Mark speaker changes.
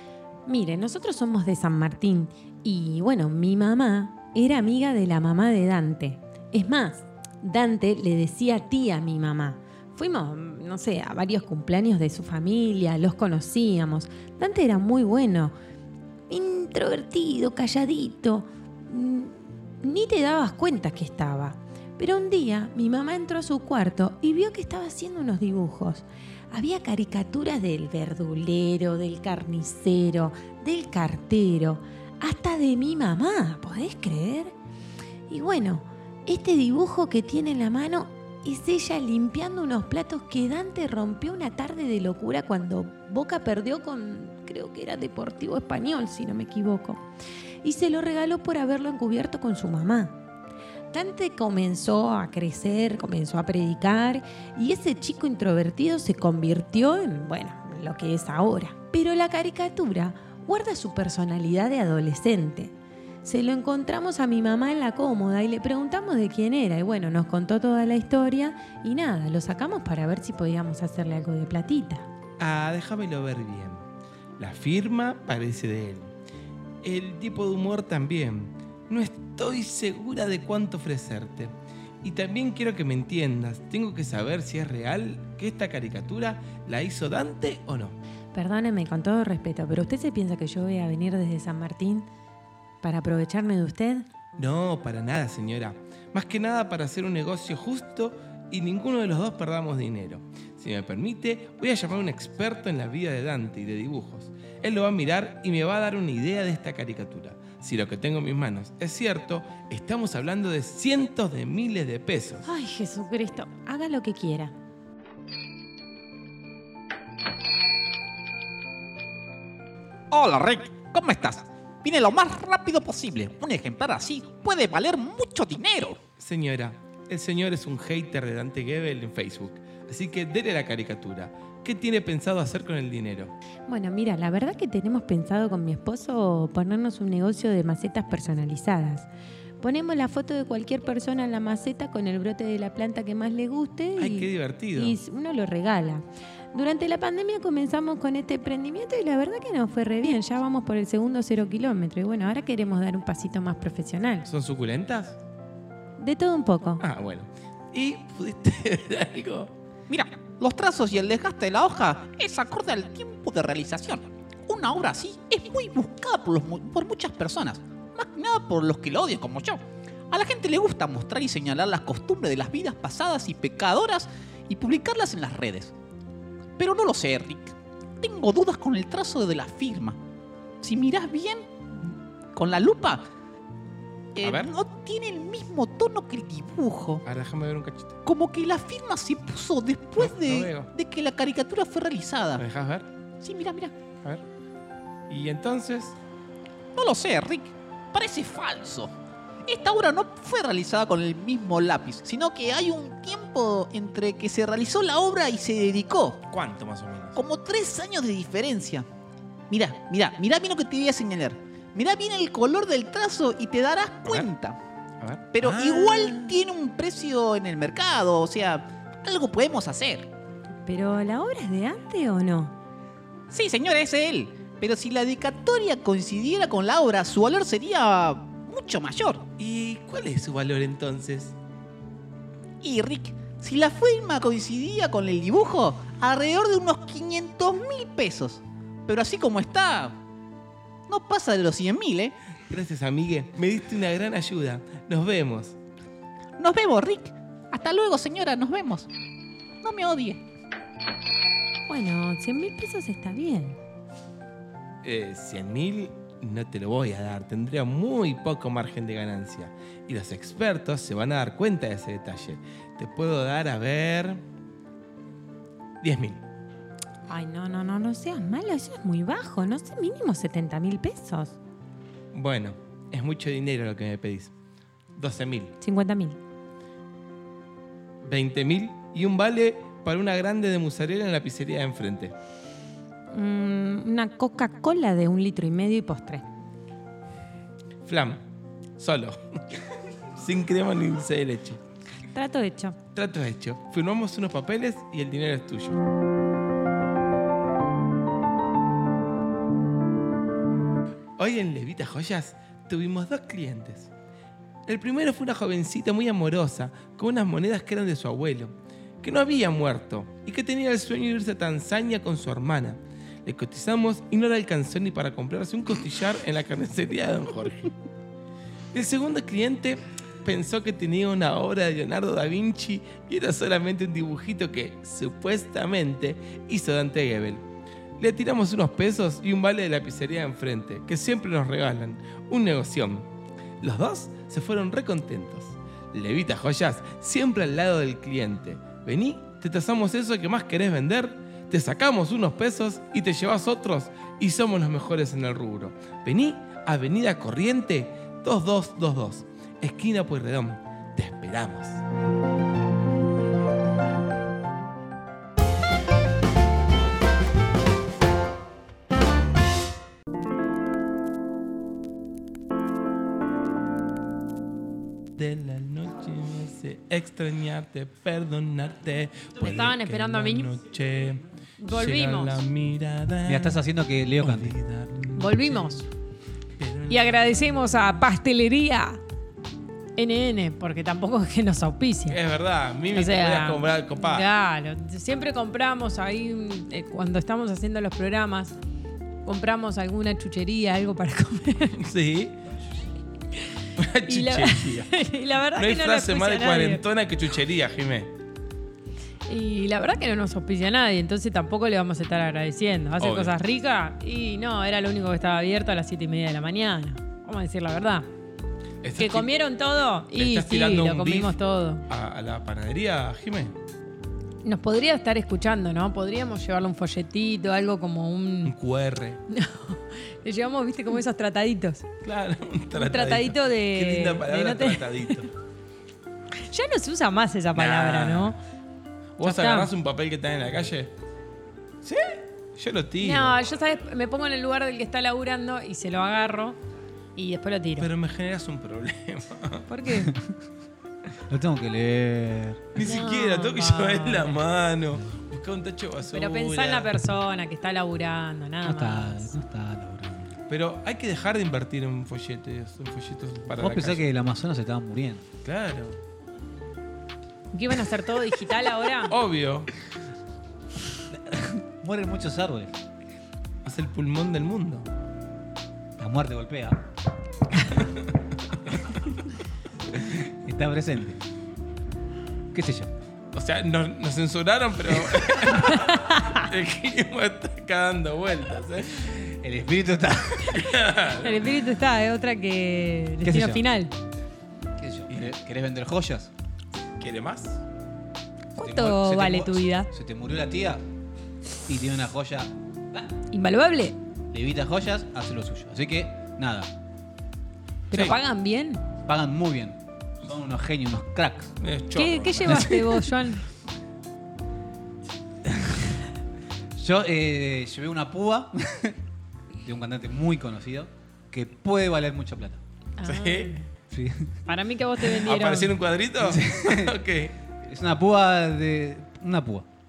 Speaker 1: Mire, nosotros somos de San Martín y bueno, mi mamá era amiga de la mamá de Dante. Es más, Dante le decía tía a mi mamá. Fuimos, no sé, a varios cumpleaños de su familia, los conocíamos. Dante era muy bueno, introvertido, calladito. Mm, Ni te dabas cuenta que estaba. Pero un día mi mamá entró a su cuarto y vio que estaba haciendo unos dibujos. Había caricaturas del verdulero, del carnicero, del cartero, hasta de mi mamá, ¿podés creer? Y bueno, este dibujo que tiene en la mano es ella limpiando unos platos que Dante rompió una tarde de locura cuando Boca perdió con, creo que era Deportivo Español, si no me equivoco. Y se lo regaló por haberlo encubierto con su mamá. Dante comenzó a crecer, comenzó a predicar y ese chico introvertido se convirtió en, bueno, lo que es ahora. Pero la caricatura guarda su personalidad de adolescente. Se lo encontramos a mi mamá en la cómoda y le preguntamos de quién era y bueno, nos contó toda la historia y nada, lo sacamos para ver si podíamos hacerle algo de platita.
Speaker 2: Ah, déjamelo ver bien. La firma parece de él. El tipo de humor también. No estoy segura de cuánto ofrecerte. Y también quiero que me entiendas. Tengo que saber si es real que esta caricatura la hizo Dante o no.
Speaker 1: Perdóneme con todo respeto, pero ¿usted se piensa que yo voy a venir desde San Martín para aprovecharme de usted?
Speaker 2: No, para nada, señora. Más que nada para hacer un negocio justo y ninguno de los dos perdamos dinero. Si me permite, voy a llamar a un experto en la vida de Dante y de dibujos. Él lo va a mirar y me va a dar una idea de esta caricatura. Si lo que tengo en mis manos es cierto, estamos hablando de cientos de miles de pesos.
Speaker 1: Ay, Jesucristo, haga lo que quiera.
Speaker 3: Hola Rick, ¿cómo estás? Vine lo más rápido posible. Un ejemplar así puede valer mucho dinero.
Speaker 2: Señora, el señor es un hater de Dante Gebel en Facebook, así que dele la caricatura. ¿Qué tiene pensado hacer con el dinero?
Speaker 1: Bueno, mira, la verdad que tenemos pensado con mi esposo ponernos un negocio de macetas personalizadas. Ponemos la foto de cualquier persona en la maceta con el brote de la planta que más le guste.
Speaker 2: Ay, qué divertido.
Speaker 1: Y uno lo regala. Durante la pandemia comenzamos con este emprendimiento y la verdad que nos fue re bien. Ya vamos por el segundo cero kilómetro y bueno, ahora queremos dar un pasito más profesional.
Speaker 2: ¿Son suculentas?
Speaker 1: De todo un poco.
Speaker 2: Ah, bueno. ¿Y pudiste ver algo?
Speaker 3: Mira, los trazos y el desgaste de la hoja es acorde al tiempo de realización. Una obra así es muy buscada por, los mu- por muchas personas, más que nada por los que lo odian como yo. A la gente le gusta mostrar y señalar las costumbres de las vidas pasadas y pecadoras y publicarlas en las redes. Pero no lo sé, Rick. Tengo dudas con el trazo de la firma. Si mirás bien, con la lupa, eh,
Speaker 2: ver.
Speaker 3: no tiene el mismo tono que el dibujo
Speaker 2: Ahora déjame ver un cachito.
Speaker 3: como que la firma se puso después
Speaker 2: No,
Speaker 3: de,
Speaker 2: no veo.
Speaker 3: de que la caricatura fue
Speaker 2: ¿Me
Speaker 3: realizada.
Speaker 2: dejas ver?
Speaker 3: Sí, mira, mira.
Speaker 2: A ver. Y entonces.
Speaker 3: No lo sé, Rick. Parece falso. Esta obra no fue realizada con el mismo lápiz, sino que hay un tiempo entre que se realizó la obra y se dedicó.
Speaker 2: ¿Cuánto más o menos?
Speaker 3: Como tres años de diferencia. Mira, mira, mira bien lo que te voy a señalar. Mira bien el color del trazo y te darás cuenta.
Speaker 2: A ver.
Speaker 3: Pero
Speaker 2: Ah.
Speaker 3: igual tiene un precio en el mercado, o sea, algo podemos hacer.
Speaker 1: Pero la obra es de antes o no?
Speaker 3: Sí, señor, es él. Pero si la dedicatoria coincidiera con la obra, su valor sería mucho mayor.
Speaker 2: ¿Y cuál es su valor entonces?
Speaker 3: Y Rick, si la firma coincidía con el dibujo, alrededor de unos 500 mil pesos. Pero así como está, no pasa de los 100 mil, ¿eh?
Speaker 2: Gracias, amigue. Me diste una gran ayuda. Nos vemos.
Speaker 3: Nos vemos, Rick. Hasta luego, señora, nos vemos. No me odie.
Speaker 1: Bueno, 100 mil pesos está bien.
Speaker 2: Eh, 100 mil no te lo voy a dar. Tendría muy poco margen de ganancia. Y los expertos se van a dar cuenta de ese detalle. Te puedo dar, a ver. 10 mil.
Speaker 1: Ay, no, no, no, no seas malo, eso es muy bajo, no sé, mínimo 70 mil pesos.
Speaker 2: Bueno, es mucho dinero lo que me pedís. 12 mil.
Speaker 1: 50 mil.
Speaker 2: 20 mil y un vale para una grande de mozzarella en la pizzería de enfrente.
Speaker 1: Mm, una Coca-Cola de un litro y medio y postre.
Speaker 2: Flam, Solo. Sin crema ni dulce de leche.
Speaker 1: Trato hecho.
Speaker 2: Trato hecho. Firmamos unos papeles y el dinero es tuyo. Hoy en Levita Joyas tuvimos dos clientes. El primero fue una jovencita muy amorosa, con unas monedas que eran de su abuelo, que no había muerto y que tenía el sueño de irse a Tanzania con su hermana. Le cotizamos y no le alcanzó ni para comprarse un costillar en la carnicería de don Jorge. El segundo cliente pensó que tenía una obra de Leonardo da Vinci y era solamente un dibujito que, supuestamente, hizo Dante Gebel. Le tiramos unos pesos y un vale de la pizzería de enfrente, que siempre nos regalan. Un negoción. Los dos se fueron recontentos. Levita Joyas, siempre al lado del cliente. Vení, te tasamos eso que más querés vender, te sacamos unos pesos y te llevas otros y somos los mejores en el rubro. Vení, Avenida Corriente 2222, esquina Pueyrredón. Te esperamos. De la noche me hace extrañarte, perdonarte. Puede
Speaker 4: estaban
Speaker 2: que
Speaker 4: esperando a
Speaker 2: la
Speaker 4: mí.
Speaker 2: noche
Speaker 4: Volvimos.
Speaker 2: llega La mirada,
Speaker 5: Mira, estás haciendo que Leo cante.
Speaker 2: olvidarme.
Speaker 4: Volvimos. Y agradecemos a Pastelería NN, porque tampoco es que nos auspicia.
Speaker 2: Es verdad, Mimi,
Speaker 4: O sea,
Speaker 2: te podías comprar copá.
Speaker 4: Claro, siempre compramos ahí, mm, eh, cuando estamos haciendo los programas, compramos alguna chuchería, algo para comer.
Speaker 2: Sí. Una
Speaker 4: Y la,
Speaker 2: chuchería.
Speaker 4: y la verdad
Speaker 2: No hay
Speaker 4: que no la
Speaker 2: frase más de
Speaker 4: auspicia nadie.
Speaker 2: cuarentona que chuchería, Jimé.
Speaker 4: Y la verdad que no nos auspicia nadie, entonces tampoco le vamos a estar agradeciendo. Hace
Speaker 2: Obvio.
Speaker 4: cosas ricas y no, era lo único que estaba abierto a las 7 y media de la mañana. Vamos a decir la verdad.
Speaker 2: Estás
Speaker 4: ¿Que
Speaker 2: ti-
Speaker 4: comieron todo?
Speaker 2: le
Speaker 4: Y
Speaker 2: estás
Speaker 4: sí,
Speaker 2: tirando
Speaker 4: lo
Speaker 2: un
Speaker 4: comimos
Speaker 2: beef
Speaker 4: todo.
Speaker 2: A, a la panadería, Jimé.
Speaker 4: Nos podría estar escuchando, ¿no? Podríamos llevarle un folletito, algo como
Speaker 2: Un
Speaker 4: un...
Speaker 2: QR.
Speaker 4: Le llevamos, viste, como esos trataditos.
Speaker 2: Claro, un tratadito.
Speaker 4: tratadito de-
Speaker 2: Qué linda
Speaker 4: de
Speaker 2: palabra,
Speaker 4: no te-
Speaker 2: tratadito.
Speaker 4: Ya no se usa más esa palabra,
Speaker 2: Nah.
Speaker 4: ¿no?
Speaker 2: ¿Vos
Speaker 4: está.
Speaker 2: agarrás un papel que está en la calle? ¿Sí? Yo lo tiro.
Speaker 4: No, yo, ¿sabes? Me pongo en el lugar del que está laburando y se lo agarro y después lo tiro.
Speaker 2: Pero me generas un problema.
Speaker 4: ¿Por qué?
Speaker 5: Lo tengo que leer.
Speaker 2: Ni siquiera, tengo que
Speaker 4: va.
Speaker 2: llevar en la mano. Buscar un tacho de basura.
Speaker 4: Pero pensá en la persona que está laburando,
Speaker 5: No
Speaker 4: nada
Speaker 5: está,
Speaker 4: más.
Speaker 5: no está laburando.
Speaker 2: Pero hay que dejar de invertir en folletes, en folletos para
Speaker 5: Vos
Speaker 2: la
Speaker 5: pensás
Speaker 2: calle.
Speaker 5: que el Amazonas se estaba muriendo.
Speaker 2: Claro.
Speaker 4: ¿Qué iban a hacer todo digital ahora?
Speaker 2: Obvio.
Speaker 5: Mueren muchos árboles.
Speaker 2: Es el pulmón del mundo.
Speaker 5: La muerte golpea. está presente. ¿Qué sé yo?
Speaker 2: O sea, nos, nos censuraron, pero. el clima está acá dando vueltas, ¿eh?
Speaker 5: El espíritu está.
Speaker 4: El espíritu está, es otra que
Speaker 5: ¿Qué sé
Speaker 4: destino
Speaker 5: yo?
Speaker 4: final.
Speaker 5: ¿Qué sé yo? ¿Querés- ¿Querés vender joyas?
Speaker 2: ¿Quiere más?
Speaker 5: Se te mu-
Speaker 4: ¿Cuánto
Speaker 5: se te
Speaker 4: vale
Speaker 5: mu-
Speaker 4: tu vida?
Speaker 5: Se te murió la tía y tiene una joya.
Speaker 4: ¿Invaluable?
Speaker 5: Levita joyas, hace lo suyo. Así que, nada.
Speaker 4: ¿Pero
Speaker 2: Sí.
Speaker 4: pagan bien?
Speaker 5: Pagan muy bien. Son unos genios, unos cracks.
Speaker 2: Medio chorro.
Speaker 4: ¿Qué, qué llevaste vos, Joan?
Speaker 5: Yo eh, llevé una púa de un cantante muy conocido que puede valer mucha plata.
Speaker 2: ¿Sí?
Speaker 5: Sí.
Speaker 4: Para mí que vos te vendieron.
Speaker 2: ¿Apareció en un cuadrito? ok.
Speaker 5: Es una púa de. Una púa.